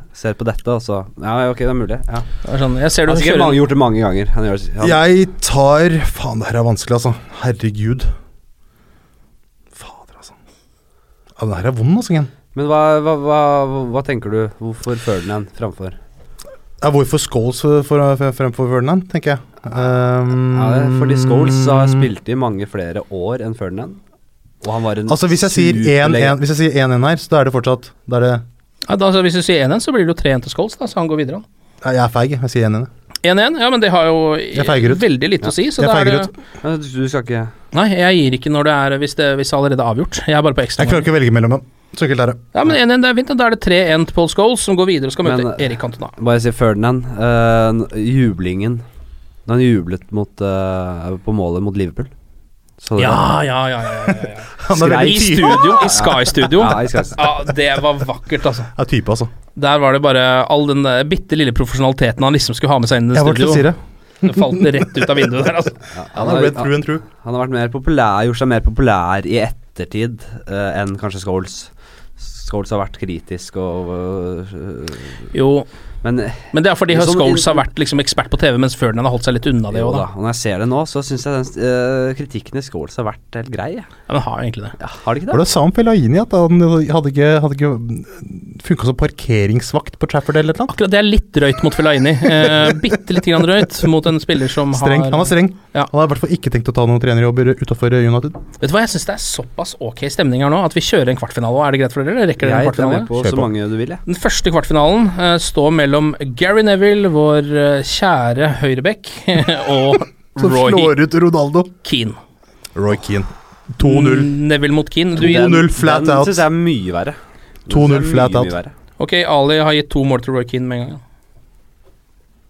Ser på dette, og så Ja, ok, det er mulig. Ja. Ja, det er sånn, jeg ser Han du har sikkert kjører Altså, mange, gjort det mange ganger. Han gjør, det- han, Jeg tar Faen, det her er vanskelig, altså. Herregud. Fader, altså. Ja, den her er vond, altså, Ken. Men hva, hva, hva, hva tenker du? Hvorfor føler den en framfor? Ja, hvorfor Scholes for, for, for, fremfor Ferdinand, tenker jeg. Um, Ja, det er fordi Scholes Mm. har spilt i mange flere år enn Ferdinand. Og han var en Altså, hvis jeg sier superlegende. 1-1 Hvis jeg sier 1-1 her, så da er det fortsatt Da er det Ja, da, altså, hvis du sier 1-1, så blir det jo 3-1 til Scholes, da, så han går videre. han. Nei, Jeg er feig, jeg sier 1-1. 1-1, ja, men det har jo Jeg feiger ut. veldig lite å si. Så Jeg da er feiger det, Ja, Du du skal ikke Nei, jeg gir ikke når det er hvis det, hvis det er allerede er avgjort. Jeg er bare på ekstra. Jeg klarer ikke å velge mellom dem. Så enkelt er det. Ja, men 1-1, det er fint. Da Da er det 3-1 til Paul Scholes, som går videre og skal møte Men, eh, Erik Cantona. Bare si Ferdinand. eh, n- jublingen da han jublet mot, eh, på målet mot Liverpool. Så det- Ja, ja, ja. ja, ja, ja. Han er Skrei. I veldig type, studio, i Sky Studio. Ja, i Sky Studio. Ja, det var vakkert, altså. er type altså. Der var det bare all den der bitte lille profesjonaliteten han liksom skulle ha med seg inn i Jeg var til å si studio. det. Det falt rett ut av vinduet der, altså. Ja, Han er red through and through. Han har vært mer populær, gjort seg mer populær i ettertid eh, enn kanskje Scholes. Scholes har vært kritisk og øh, Jo, Men men det er fordi Men sånn- Scholes har vært liksom ekspert på TV, mens Ferdinand har holdt seg litt unna det jo òg, da, da. og når jeg ser det nå, så syns jeg den eh, kritikken i Scholes har vært helt grei. jeg. Ja, men har jo egentlig det. Ja, har det ikke Var det? det Sam Fellaini at han hadde ikke, hadde ikke funka som parkeringsvakt på Trafford eller noe? Akkurat det er litt drøyt mot Fellaini. Eh, bitte lite grann drøyt mot en spiller som Streng. har Han er streng. Ja. Han har i hvert fall ikke tenkt å ta noen trenerjobber utafor United. Vet du hva, jeg syns det er såpass ok stemning her nå at vi kjører en kvartfinale. og Er det greit for dere? eller Rekker dere en Jeg tar med kvartfinale? på Kjør så på. mange du vil, jeg. Den første kvartfinalen eh, står mellom Gary Neville, vår eh, kjære høyreback, og Som Roy slår ut Ronaldo. Keane. Mm, Roy Keane. 2-0. Neville mot Keane. Du gir, 2-0 flat den out. syns jeg er mye verre. Den 2-0 synes jeg er flat mye, out. mye verre. ok, Ali har gitt to mål til Roy Keane med en gang.